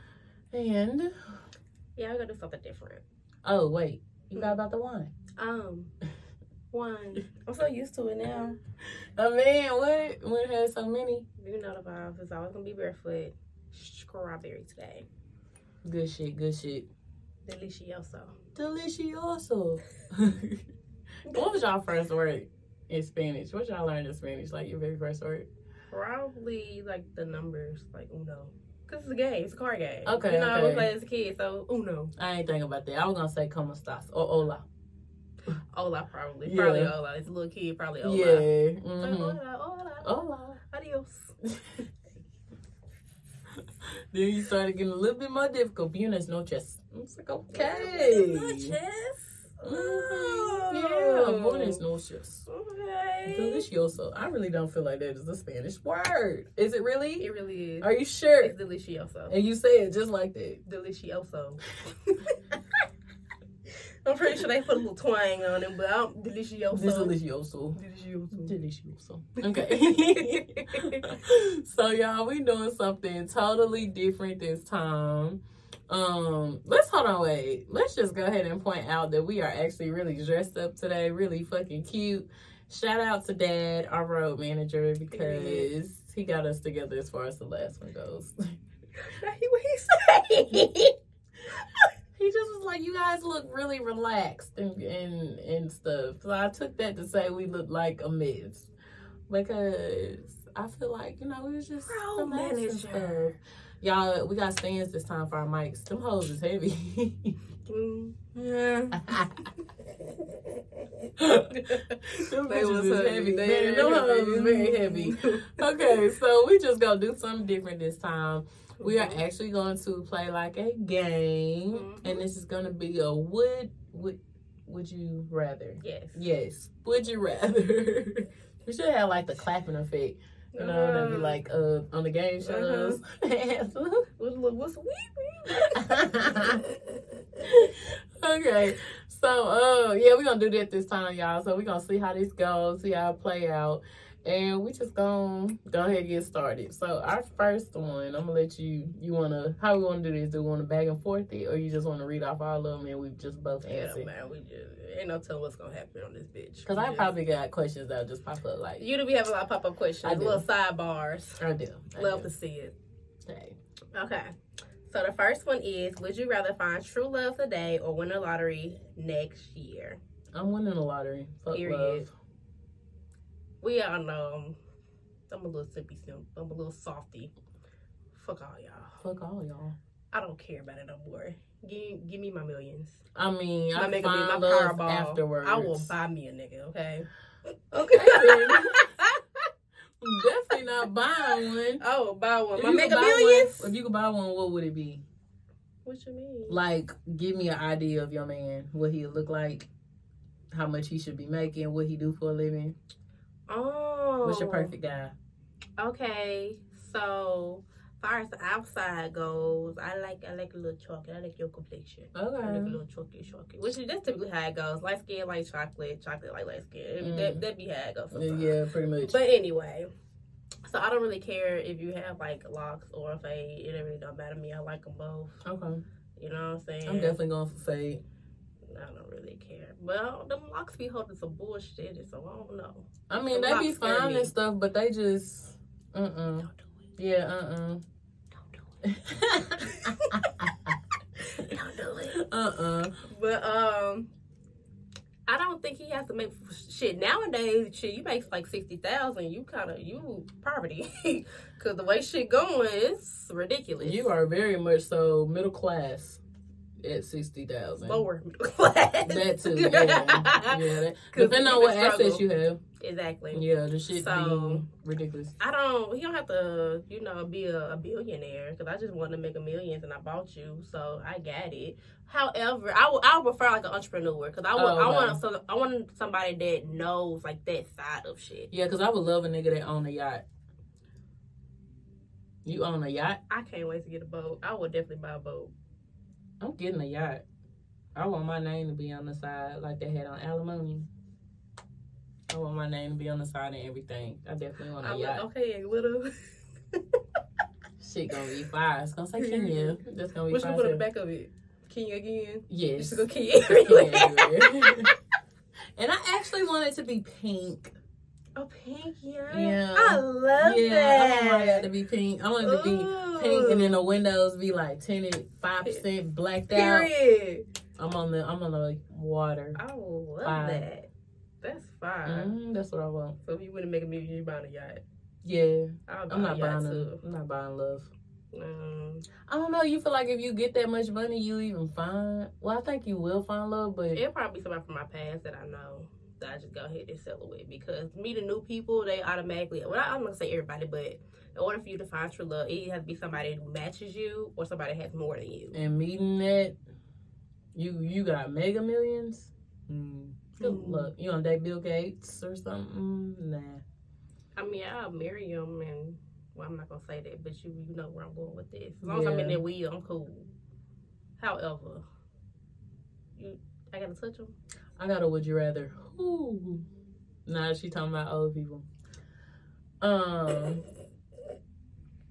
And Yeah, we're gonna do something different. oh wait, you got about the wine. Um, one. I'm so used to it now. Oh man, what? When it has so many You know the vibes. It's always gonna be barefoot. Strawberry today. good shit, good shit, Delicioso. delicioso. what was y'all first word in Spanish? What y'all learned in Spanish? Like your very first word? Probably like the numbers, like uno. Cause it's a game. It's a card game. Okay, You know I okay. we play as a kid, so uno. I ain't thinking about that. I was gonna say como estás or hola. Ola probably. Yeah. Probably ola. It's a little kid. Probably ola. Yeah. So, mhm. Ola, ola, Hola. Adios. Then you started getting a little bit more difficult. Buenas noches. I was like, okay. Good chess. Mhm. Oh. Yeah, buenas noches. Okay. Delicioso. I really don't feel like that is a Spanish word. Is it really? It really is. Are you sure? It's delicioso. And you say it just like that. Delicioso. I'm pretty sure they put a little twang on it, but I'm delicioso. Delicioso. Delicioso. Delicioso. Okay. so y'all, we doing something totally different this time. Um, let's hold on, wait. Let's just go ahead and point out that we are actually really dressed up today, really fucking cute. Shout out to Dad, our road manager, because he got us together as far as the last one goes. Now he what he say? He just was like, "You guys look really relaxed and and, and stuff." So I took that to say we look like a mess because I feel like you know we was just Road relaxed and manager. stuff. Y'all, we got stands this time for our mics. Them hoes is heavy. Mm, yeah. Them They bitches was is heavy. heavy. They Man, them hoes is very heavy. Okay, so we just gonna do something different this time. We are Mm-hmm. actually going to play like a game, Mhm. and this is gonna be a would would would you rather. Yes. Yes. Would you rather? we should have like the clapping effect, you know, that'd be Um, like uh, on the game shows. what- look, what's we? okay. So, uh, yeah, we're gonna do that this time, y'all. So we're gonna see how this goes, see how it play out, and we just gonna go ahead and get started. So our first one, I'm gonna let you. You wanna how we wanna do this? Do we wanna back and forth it, or you just wanna read off all of them and we just both Yeah, answer? man, we just ain't no telling what's gonna happen on this bitch. Because I Just- probably got questions that'll just pop up like you do be having a lot of pop up I questions, do. little sidebars. I do. I Love do. to see it. Okay. Okay. So the first one is Would you rather find true love today or win the lottery next year? I'm winning the lottery. Fuck Period. love. We all know I'm a little sippy simp. I'm a little softy. Fuck all y'all. Fuck all y'all. I don't care about it no more. Give, give me my millions. I mean, My I nigga be find my love Powerball. afterwards. I will buy me a nigga, okay? Okay. baby. I'm definitely not buying one. oh, buy one. If My you could mega buy millions? One, if you could buy one, what would it be? what you mean? Like, give me an idea of your man. What he look like. How much he should be making. What he do for a living. oh. What's your perfect guy? Okay, so far as the outside goes, I like I like a little chocolate. I like your complexion. I like a Okay. little chocolate, chocolate. Which is that's typically how it goes. Light skin like chocolate, chocolate like light skin. Mm. That that be how it goes. sometimes. Yeah, pretty much. But anyway, so I don't really care if you have like locks or a fade. It really don't matter to me. I like them both. okay. You know what I'm saying? I'm definitely going for fade. I don't really care. Well, them locks be holding some bullshit, and so I don't know. I mean, they Lock be scare fine me. and stuff, but they just. Mm-mm. Don't do it. Yeah, uh-uh. Don't do it. uh-uh. Don't do it. Uh-uh. But um, I don't think he has to make shit nowadays. Shit, you make like sixty thousand, you kind of you poverty, cause the way shit going, it's ridiculous. You are very much so middle class at sixty thousand. lower middle class. That too, yeah. yeah that, 'Cause depending you on what can struggle. assets you have. Exactly. Yeah, the shit So- be ridiculous. I don't. He don't have to, you know, be a, a billionaire because I just wanted to make a millions and I bought you, so I got it. However, I would I would prefer like an entrepreneur because I would Oh, I okay. want some I want somebody that knows like that side of shit. Yeah, because I would love a nigga that own a yacht. You own a yacht? I can't wait to get a boat. I would definitely buy a boat. I'm getting a yacht. I want my name to be on the side like they had on alimony. I want my name to be on the side and everything. I definitely want a I'm yacht. like, okay, little. Shit gonna be fire. It's gonna say Kenya. That's gonna be What you fire. put on too. the back of it? King again? You Yes. should go King Yeah. everywhere. and I actually want it to be pink. Oh, pink, yeah. Yeah. I love yeah, that. I want my yacht to be pink. I want it to be pink, and then the windows be like tinted, five percent blacked out. Period. I'm on the I'm on the water. I love Fine. that. That's fine. Mm, that's what I want. So if you wouldn't make a movie, you buying a yacht. Yeah, I'll buy I'm not a yacht buying. A, too. I'm not buying love. Um, I don't know. You feel like if you get that much money, you even find. Well, I think you will find love, but it'll probably be somebody from my past that I know that I just go ahead and settle with because meeting new people, they automatically. Well, I'm not gonna say everybody, but in order for you to find true love, it has to be somebody who matches you or somebody that has more than you. and meeting that, you you got mega millions. Mm. Good Mm. luck. You gonna date Bill Gates or something? Mm, Nah. I mean, I'll marry him, and well, I'm not gonna say that, but you you know where I'm going with this. As long as I'm in Yeah. their wheel, I'm cool. However, you I gotta touch him. I got a would you rather. Ooh. Nah, she talking about old people. Um.